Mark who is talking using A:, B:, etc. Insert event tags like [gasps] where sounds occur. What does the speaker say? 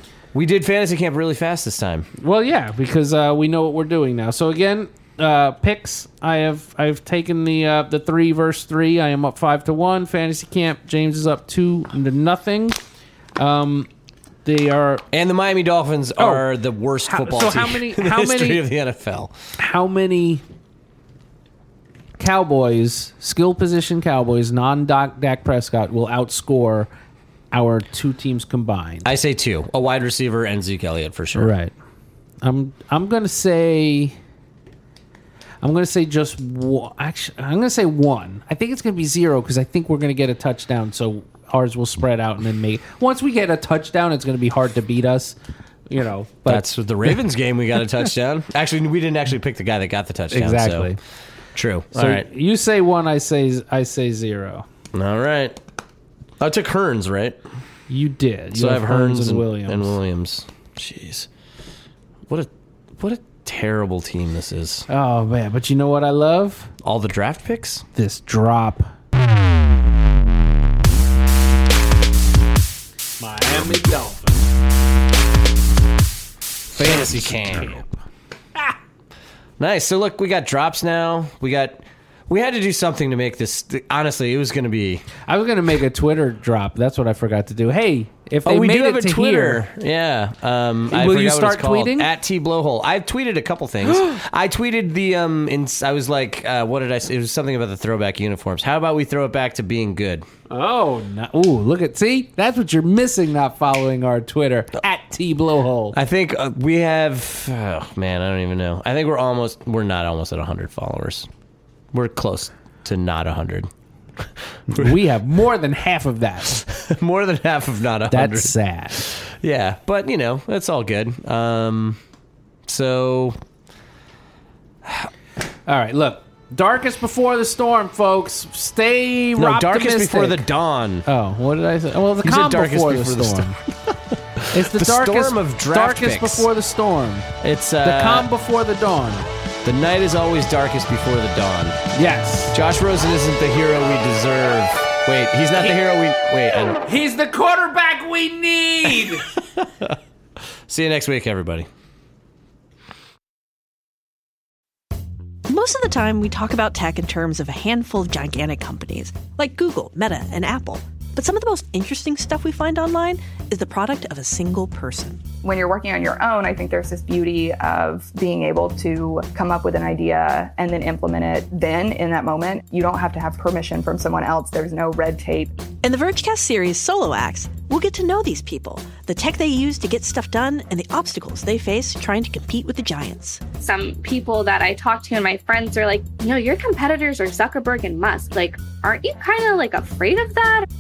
A: We did fantasy camp really fast this time.
B: Well, yeah, because uh, we know what we're doing now. So again, uh, picks. I have I've taken the uh, the three verse three. I am up five to one. Fantasy camp. James is up two to nothing. Um, they are
A: And the Miami Dolphins are the worst
B: Oh. How-
A: football
B: so
A: team
B: how many-
A: in the
B: how many-
A: history of the NFL.
B: how many Cowboys skill position Cowboys non Dak Prescott will outscore our two teams combined.
A: I say two: a wide receiver and Zeke Elliott for sure.
B: Right. I'm I'm gonna say. I'm gonna say just one. Actually, I'm gonna say one. I think it's gonna be zero because I think we're gonna get a touchdown. So ours will spread out and then make. Once we get a touchdown, it's gonna be hard to beat us. you know, but
A: That's with
B: [laughs]
A: the Ravens game. We got a touchdown. Actually, we didn't actually pick the guy that got the touchdown. so-
B: Exactly.
A: True.
B: so
A: All right.
B: you say one, I say I say zero.
A: All right. I took Hearns, right?
B: You did. You
A: so I have Hearns
B: Hearns
A: and
B: Williams.
A: And Williams. Jeez. What a what a terrible team this is.
B: oh man, but you know what I love?
A: All the draft picks?
B: This drop. Miami Dolphins.
A: Fantasy camp. Ah! nice. So look, we got drops now. We got we had to do something to make this honestly, it was gonna be
B: I was gonna make a Twitter drop. That's what I forgot to do. Hey, if they
A: Oh, we
B: made
A: do
B: it
A: have a
B: to
A: Twitter.
B: here,
A: Yeah. Um, I
B: Will
A: forgot
B: you
A: what it's
B: start
A: called.
B: tweeting?
A: at T Blowhole? I've tweeted a couple
B: [gasps]
A: things. I tweeted the um. In, I was like, uh, what did I? say? It was something about the throwback uniforms. How about we throw it back to being good?
B: Oh, no. ooh, look at see. That's what you're missing not following our Twitter at T Blowhole.
A: I think uh, we have. Oh man, I don't even know. I think we're almost. We're not almost at hundred followers. We're close to not hundred. [laughs]
B: we have more than half of that.
A: More than half of not hundred.
B: That's sad.
A: Yeah, but you know, that's all good. Um, so
B: All right, look. Darkest before the storm, folks. Stay
A: no, darkest
B: optimistic.
A: before the dawn.
B: Oh, what did I say? Well, the
A: You said
B: calm
A: darkest
B: before, the
A: before the
B: storm. [laughs] it's the,
A: The
B: darkest
A: storm of draft
B: darkest
A: picks.
B: before the storm.
A: It's
B: The
A: uh,
B: calm before the dawn.
A: The night is always darkest before the dawn.
B: Yes.
A: Josh Rosen isn't the hero we deserve. Wait, he's not the hero we. Wait, I don't.
B: He's the quarterback we need.
A: See you next week, everybody.
C: Most of the time, we talk about tech in terms of a handful of gigantic companies like Google, Meta, and Apple. But some of the most interesting stuff we find online is the product of a single person.
D: when you're working on your own, I think there's this beauty of being able to come up with an idea and then implement it then in that moment. You don't have to have permission from someone else, there's no red tape.
C: In the Vergecast series Solo Acts, we'll get to know these people, the tech they use to get stuff done, and the obstacles they face trying to compete with the giants.
E: Some people that I talk to and my friends are like, you know, your competitors are Zuckerberg and Musk. Like, aren't you kind of like afraid of that?